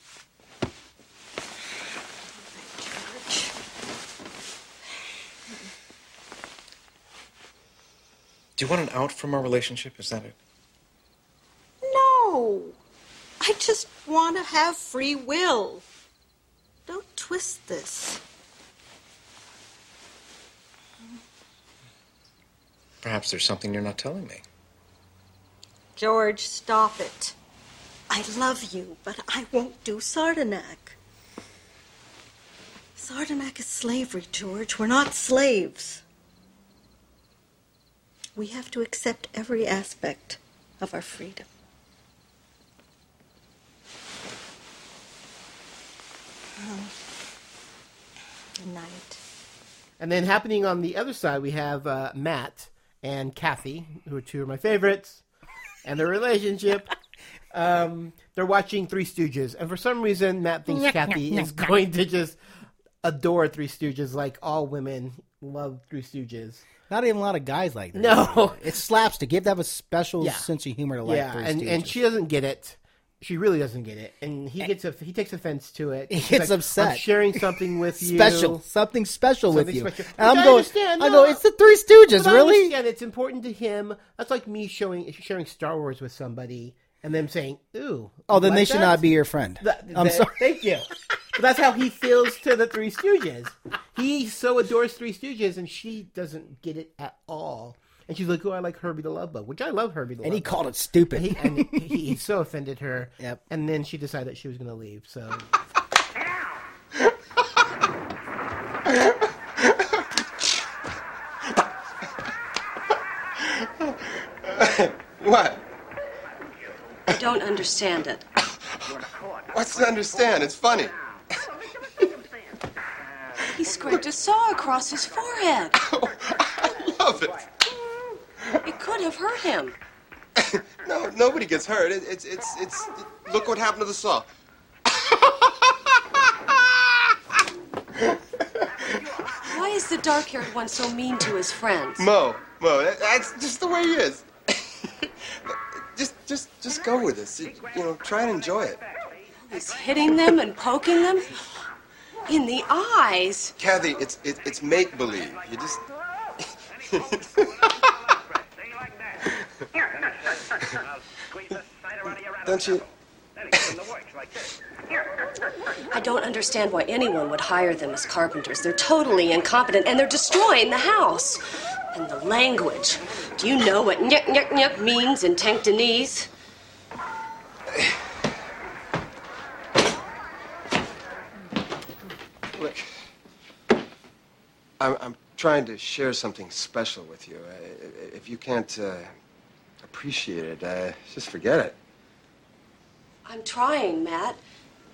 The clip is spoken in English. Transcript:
George. Do you want an out from our relationship? Is that it? No. I just want to have free will. Don't twist this. Perhaps there's something you're not telling me. George, stop it. I love you, but I won't do Sardinac. Sardinac is slavery, George. We're not slaves. We have to accept every aspect of our freedom. Um, good night. And then happening on the other side, we have uh, Matt and Kathy, who are two of my favorites, and their relationship. Um, they're watching Three Stooges, and for some reason, Matt thinks Nyah, Kathy nyah, is nyah, nyah. going to just adore Three Stooges, like all women love Three Stooges. Not even a lot of guys like that. No, it slaps to give that a special Yeah. sense of humor to like. yeah, Three and, and Stooges. she doesn't get it. She really doesn't get it, and he gets a, he takes offense to it. He He's gets like, I'm upset. sharing something with you, special something special with Something you. special. And Which I'm I going. understand, I no. go. It's the Three Stooges, But I really. understand it's important to him. That's like me showing sharing Star Wars with somebody and them saying, "Ooh." Oh, then you they like should that?" not be your friend. That- I'm that- sorry. Thank you. But that's how he feels to the Three Stooges. He so adores Three Stooges, and she doesn't get it at all. And she's like, "Oh, I like Herbie the Love Bug," which I love Herbie the And Love he Bug. called it stupid. He, and he, he so offended her. Yep. And then she decided that she was going to leave. So What? I don't understand it. What's to understand? It's funny. He scraped a saw across his forehead. Love it. It could have hurt him. No, nobody gets hurt. It, it's, it's, it's. Look what happened to the saw. Why is the dark haired one so mean to his friends? Mo, Mo, that, that's just the way he is. just, just, just go with this. You, you know, try and enjoy it. He's hitting them and poking them in the eyes. Kathy, it's, it, it's make believe. You just. Don't you? I don't understand why anyone would hire them as carpenters. They're totally incompetent and they're destroying the house. And the language. Do you know what nyuk nyuk nyuk means in Tanktonese? Look, I'm, I'm trying to share something special with you. I- If you can't uh, appreciate it, uh, just forget it. I'm trying, Matt.